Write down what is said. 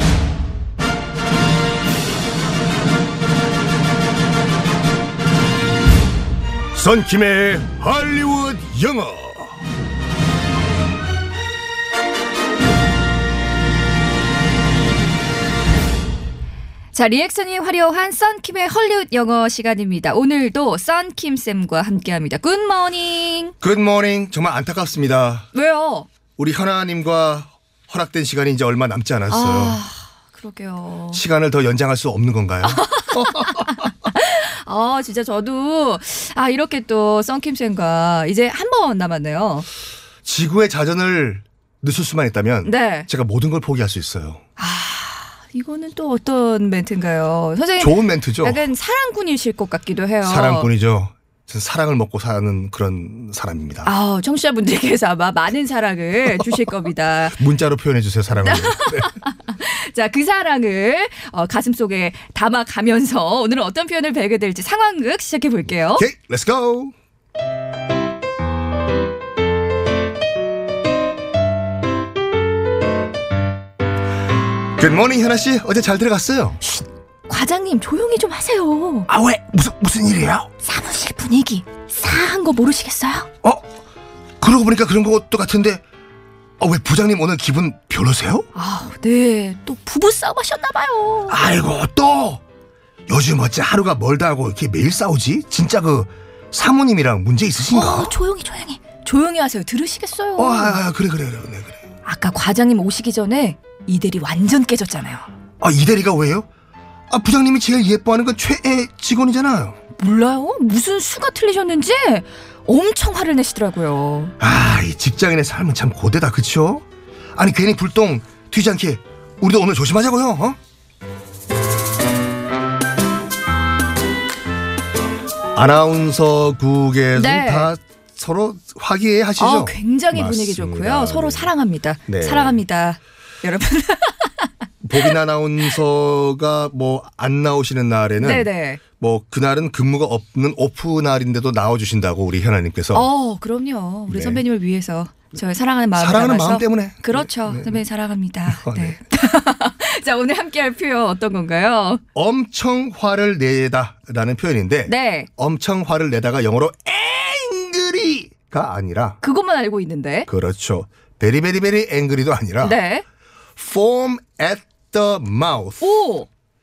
선킴의 할리우드 영어 자, 리액션이 화려한 썬킴의 헐리우드 영어 시간입니다. 오늘도 썬킴 쌤과 함께 합니다. 굿모닝! 굿모닝 정말 안타깝습니다 왜요? 우리 현아님과 허락된 시간이 이제 얼마 남지 않았어요 아, 그러게요. 시간을 더 연장할 수 없는 건가요? 아, 진짜 저도, 아, 이렇게 또 썬킴 쌤과 이제 한 번 남았네요. 지구의 자전을 늦을 수만 있다면 네. 제가 모든 걸 포기할 수 있어요 이거는 또 어떤 멘트인가요? 선생님, 좋은 멘트죠 약간 사랑꾼이실 것 같기도 해요. 사랑꾼이죠 저는 사랑을 먹고 사는 그런 사람입니다 아, 청취자분들께서 아마 많은 사랑을 주실 겁니다. 문자로 표현해 주세요 사랑을 네. 자, 그 사랑을 어, 가슴 속에 담아가면서 오늘은 어떤 표현을 배게 될지 상황극 시작해 볼게요. 오케이 렛츠고 굿모닝 현아씨 어제 잘 들어갔어요? 과장님 조용히 좀 하세요. 아 왜? 무슨 무슨 일이야? 사무실 분위기 싸한 거 모르시겠어요? 어? 그러고 보니까 그런 것도 같은데 아, 왜 부장님 오늘 기분 별로세요? 아, 네. 또 부부 싸움 하셨나 봐요. 아이고 또 요즘 어째 하루가 멀다 하고 이렇게 매일 싸우지? 진짜 그 사모님이랑 문제 있으신가? 어, 조용히 조용히. 조용히 하세요. 들으시겠어요? 어, 아, 아, 그래 그래 그래 그래 그래 아까 과장님 오시기 전에 이대리 완전 깨졌잖아요. 아 이대리가 왜요? 아 부장님이 제일 예뻐하는 건 최애 직원이잖아요 몰라요? 무슨 수가 틀리셨는지 엄청 화를 내시더라고요. 아, 이 직장인의 삶은 참 고되다, 그쵸? 아니, 괜히 불똥 튀지 않게 우리도 오늘 조심하자고요, 어? 아나운서국에는 네. 다 서로 화기애 하시죠? 아, 굉장히 분위기 맞습니다. 좋고요. 서로 사랑합니다. 네. 사랑합니다. 여러분. 보빈 아나운서가 뭐 안 나오시는 날에는 네네. 뭐 그날은 근무가 없는 오프 날인데도 나와주신다고 우리 현아님께서 어, 그럼요. 우리 네. 선배님을 위해서 저의 사랑하는 마음 사랑하는 담아서. 마음 때문에 그렇죠. 네, 네. 선배님 사랑합니다. 어, 네. 자, 오늘 함께 할 표현 어떤 건가요? 엄청 화를 내다라는 표현인데 네. 엄청 화를 내다가 영어로 angry가 아니라 그것만 알고 있는데. 그렇죠. very very very angry도 아니라 네. foam at the mouth. 오.